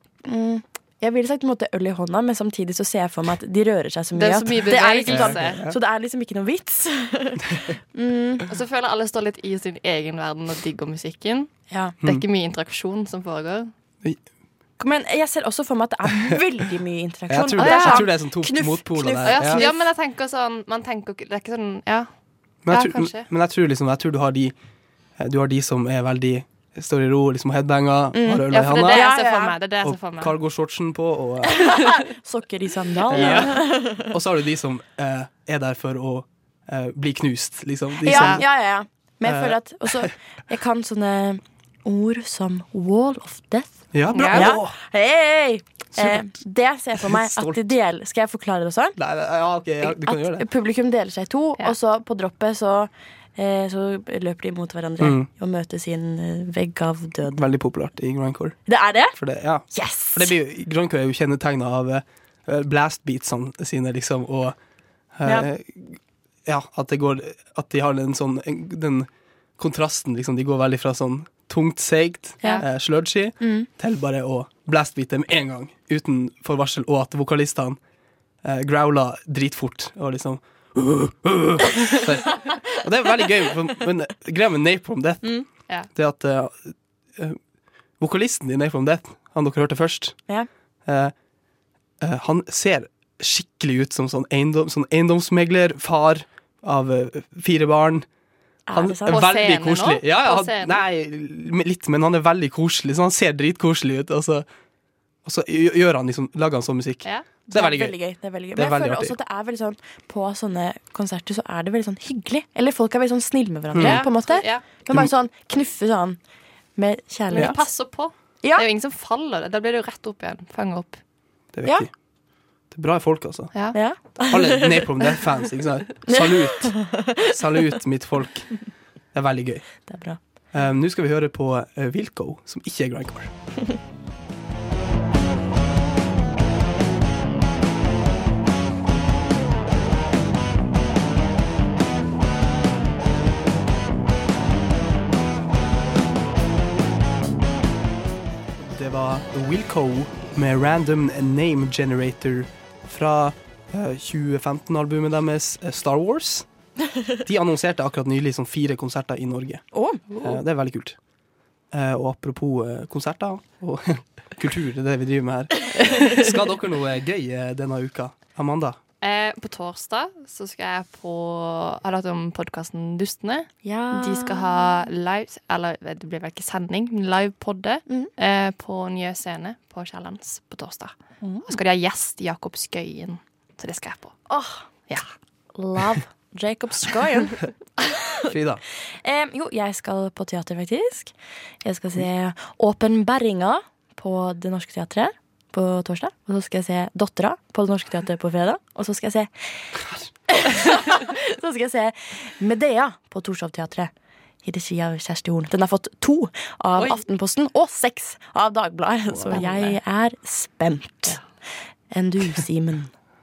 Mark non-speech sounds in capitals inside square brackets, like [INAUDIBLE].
mm, jeg ville sagt på en måte øl i hånda, men samtidig så ser jeg for meg at de rører seg så mye. Det er så mye det er liksom sånn, så det er liksom ikke noe vits. [LAUGHS] mm, Og så føler jeg alle står litt i sin egen verden og digger musikken. ja. Det er ikke mye interaksjon som foregår. Men jeg ser også for meg at det er [LAUGHS] veldig mye Jeg interaksjon. tror, det, jeg sånn, tror det er sånn to knuff, motpoler knuff. der. Ja, Ja. ja, men jeg tenker sånn Man tenker Det er ikke sånn Ja. Men, jeg Ja, tror, kanskje. men jeg tror liksom Jeg tror du har de Du har de som er veldig står i ro, liksom headbanger, Mm. har øl i handa, Ja, ja, og cargo-shortsen på, og, eh, [LAUGHS] Sokker i sandalene. Ja. [LAUGHS] og så har du de som eh, er der for å eh, bli knust, liksom. De Ja, som, ja, ja, ja. Men jeg Eh. føler at også Jeg kan sånne ord som wall of death. Ja, bra. Ja. Åh. Eh, det ser jeg for meg at de deler Skal jeg forklare det også? Nei, nei, ja, okay, ja, du kan gjøre At det. publikum deler seg i to, og så på droppet så, eh, så løper de mot hverandre Mm. og møter sin eh, vegg av død. Veldig populært i grindcore. Det er det? For det, ja. Yes! For det blir Grandcore grindcore er jo kjennetegna av uh, blastbeatsene sine, liksom, og uh, Ja. ja. at det går At de har den sånn Den kontrasten, liksom. De går veldig fra sånn tungt, seigt, Ja. eh, sludgy, Mm. til bare å blastbeate med en gang, uten forvarsel, og at vokalistene eh, growler dritfort og liksom Så, [LAUGHS] og det er veldig gøy, for, men greia med Napalm Death, Ja. det er at eh, eh, vokalisten i Napalm Death, han dere hørte først, Ja. eh, eh, han ser skikkelig ut som sånn, eiendom, sånn eiendomsmegler, far av fire barn. Han det sant? er På veldig scenen nå? koselig. Ja, ja, han, nei, litt, men han er veldig koselig, så han ser dritkoselig ut. Og så, og så gjør han liksom, lager han sånn musikk. Ja. Det er veldig gøy. Det er veldig gøy. Det er Men jeg føler artig. også at det er veldig sånn På sånne konserter så er det veldig sånn hyggelig. Eller folk er veldig sånn snille med hverandre, mm. på en måte. Ja. Men bare sånn knuffe sånn med kjærlighet. Ja. passer på. Ja. Det er jo ingen som faller. Da blir det jo rett opp igjen. Fange opp. Det er Ja. viktig. Bra folk, altså. Ja. Ja. Alle Napalm Death-fans. ikke sant? Salut. Salut, mitt folk. Det er veldig gøy. Det er bra. Um, Nå skal vi høre på uh, Wilco, som ikke er grindcore. Det var Wilco med Random Name Generator fra eh, 2015-albumet deres eh, Star Wars. De annonserte akkurat nylig sånn fire konserter i Norge. Oh, oh. det er veldig kult. Eh, og apropos eh, konserter og [LAUGHS] kultur, det er det vi driver med her. [LAUGHS] Skal dere noe gøy eh, denne uka? Amanda? Eh, på torsdag så skal jeg på Har du hørt om podkasten Dustene? ja. De skal ha live Eller det blir vel ikke sending, men livepodde mm. eh, på Nye Scene på Kiellands på torsdag. Mm. Og skal de ha gjest Jakob Skøyen. Så det skal jeg på. Åh, Ja. love Jacob Skøyen. [LAUGHS] Frida? Eh, jo, jeg skal på teater, faktisk. Jeg skal se Åpenbæringa på Det Norske Teatret på torsdag. Og så skal jeg se Dottera på Det Norske Teatret på fredag. Og så skal jeg se [LAUGHS] Så skal jeg se Medea på Torshov-teatret. I regi av Kjersti Horn. Den har fått to av Oi. Aftenposten og seks av Dagbladet, så jeg er spent. Enn du, Simen? [LAUGHS]